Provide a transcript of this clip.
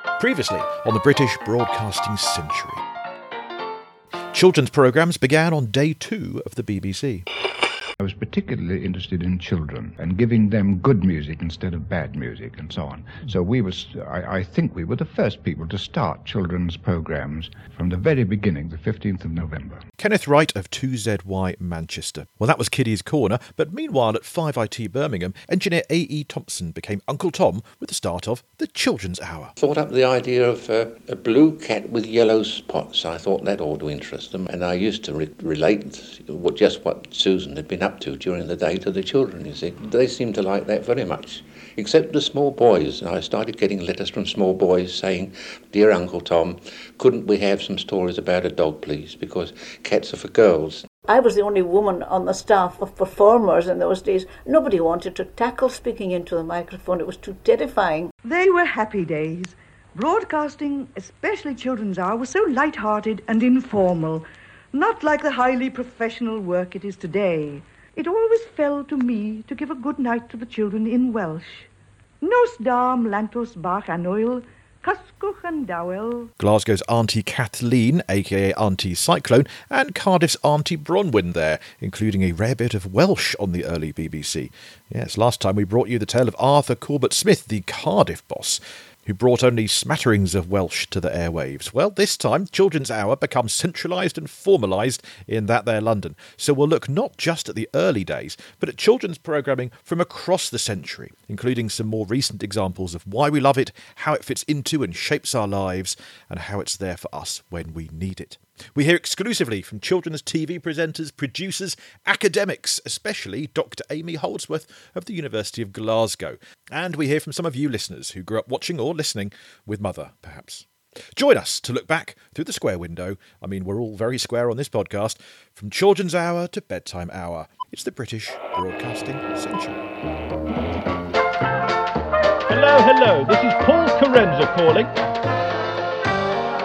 Previously on the British Broadcasting Century. Children's programmes began on day two of the BBC. I was particularly interested in children and giving them good music instead of bad music and so on. So we was, I, I think we were the first people to start children's programs from the very beginning, the 15th of November. Kenneth Wright of 2ZY Manchester. Well, that was Kiddie's Corner, but meanwhile at 5IT Birmingham, engineer A.E. Thompson became Uncle Tom with the start of the Children's Hour. Thought up the idea of uh, a blue cat with yellow spots. I thought that ought to interest them, and I used to re- relate what, just what Susan had been up to during the day to the children, you see. They seemed to like that very much, except the small boys. And I started getting letters from small boys saying, Dear Uncle Tom, couldn't we have some stories about a dog, please? Because cats are for girls. I was the only woman on the staff of performers in those days. Nobody wanted to tackle speaking into the microphone, it was too terrifying. They were happy days. Broadcasting, especially Children's Hour, was so light-hearted and informal, not like the highly professional work it is today. It always fell to me to give a good night to the children in Welsh. Nos dam lantos bach an oil, cascwch yn dawel. Glasgow's Auntie Kathleen, aka Auntie Cyclone, and Cardiff's Auntie Bronwen there, including a rare bit of Welsh on the early BBC. Yes, last time we brought you the tale of Arthur Corbett Smith, the Cardiff boss who brought only smatterings of Welsh to the airwaves. Well, this time, Children's Hour becomes centralised and formalised in that there London. So we'll look not just at the early days, but at children's programming from across the century, including some more recent examples of why we love it, how it fits into and shapes our lives, and how it's there for us when we need it. We hear exclusively from children's TV presenters, producers, academics, especially Dr. Amy Holdsworth of the University of Glasgow. And we hear from some of you listeners who grew up watching or listening with Mother, perhaps. Join us to look back through the square window. I mean, we're all very square on this podcast, from children's hour to bedtime hour. It's the British Broadcasting Century. Hello, hello. This is Paul Kerensa calling.